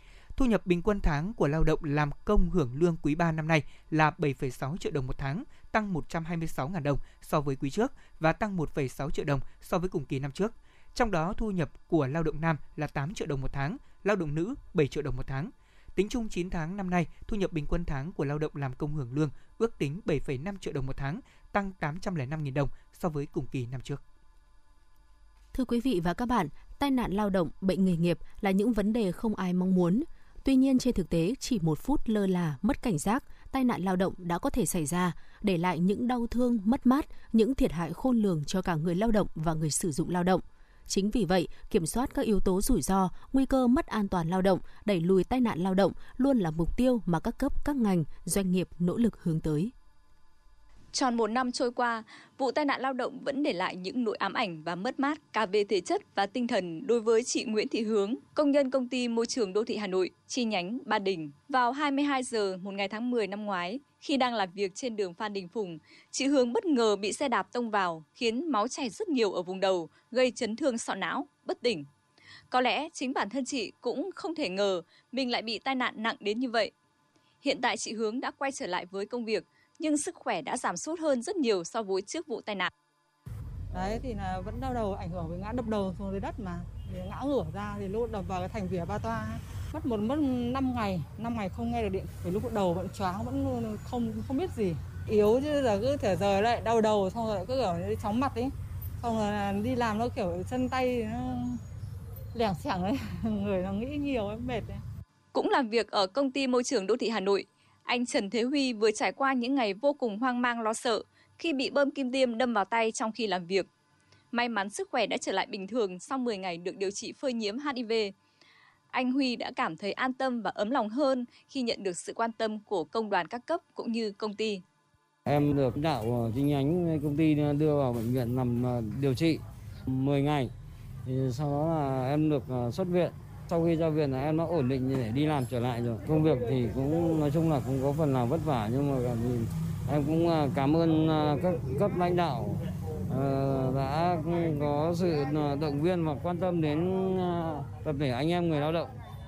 Thu nhập bình quân tháng của lao động làm công hưởng lương quý 3 năm nay là 7,6 triệu đồng một tháng, tăng 126.000 đồng so với quý trước và tăng 1,6 triệu đồng so với cùng kỳ năm trước. Trong đó thu nhập của lao động nam là 8 triệu đồng một tháng, lao động nữ 7 triệu đồng một tháng. Tính chung 9 tháng năm nay, thu nhập bình quân tháng của lao động làm công hưởng lương ước tính 7,5 triệu đồng một tháng, tăng 805.000 đồng so với cùng kỳ năm trước. Thưa quý vị và các bạn, tai nạn lao động, bệnh nghề nghiệp là những vấn đề không ai mong muốn. Tuy nhiên trên thực tế, chỉ một phút lơ là, mất cảnh giác, tai nạn lao động đã có thể xảy ra, để lại những đau thương, mất mát, những thiệt hại khôn lường cho cả người lao động và người sử dụng lao động. Chính vì vậy, kiểm soát các yếu tố rủi ro, nguy cơ mất an toàn lao động, đẩy lùi tai nạn lao động luôn là mục tiêu mà các cấp, các ngành, doanh nghiệp nỗ lực hướng tới. Tròn một năm trôi qua, vụ tai nạn lao động vẫn để lại những nỗi ám ảnh và mất mát cả về thể chất và tinh thần đối với chị Nguyễn Thị Hướng, công nhân công ty môi trường đô thị Hà Nội, chi nhánh Ba Đình. Vào 22 giờ một ngày tháng 10 năm ngoái, khi đang làm việc trên đường Phan Đình Phùng, chị Hướng bất ngờ bị xe đạp tông vào, khiến máu chảy rất nhiều ở vùng đầu, gây chấn thương sọ não, bất tỉnh. Có lẽ chính bản thân chị cũng không thể ngờ mình lại bị tai nạn nặng đến như vậy. Hiện tại chị Hướng đã quay trở lại với công việc, nhưng sức khỏe đã giảm sút hơn rất nhiều so với trước vụ tai nạn. Đấy thì là vẫn đau đầu ảnh hưởng với ngã đập đầu xuống dưới đất mà. Thì ngã ngửa ra thì lúc đập vào cái thành vỉa ba toa mất một mất 5 ngày 5 ngày không nghe được điện. Vì lúc đầu vẫn choáng vẫn không không biết gì. Yếu chứ giờ cứ thể giờ lại đau đầu xong rồi cứ kiểu chóng mặt ấy. Xong rồi đi làm nó kiểu chân tay nó lẻng xẻng ấy. Người nó nghĩ nhiều ấy mệt ấy. Cũng làm việc ở công ty môi trường đô thị Hà Nội, anh Trần Thế Huy vừa trải qua những ngày vô cùng hoang mang, lo sợ, khi bị bơm kim tiêm đâm vào tay trong khi làm việc. May mắn sức khỏe đã trở lại bình thường sau 10 ngày được điều trị phơi nhiễm HIV. Anh Huy đã cảm thấy an tâm và ấm lòng hơn khi nhận được sự quan tâm của công đoàn các cấp cũng như công ty. Em được đạo ờ, chi nhánh công ty đưa vào bệnh viện nằm ờ, điều trị 10 ngày. Thì sau đó là em được ờ, xuất viện sau khi ra viện là em đã ổn định để đi làm trở lại rồi công việc thì cũng, nói chung là cũng có phần nào vất vả, nhưng mà em cũng à, cảm ơn à, các cấp lãnh đạo ờ, đã có sự à, động viên và quan tâm đến tập thể anh em người lao động.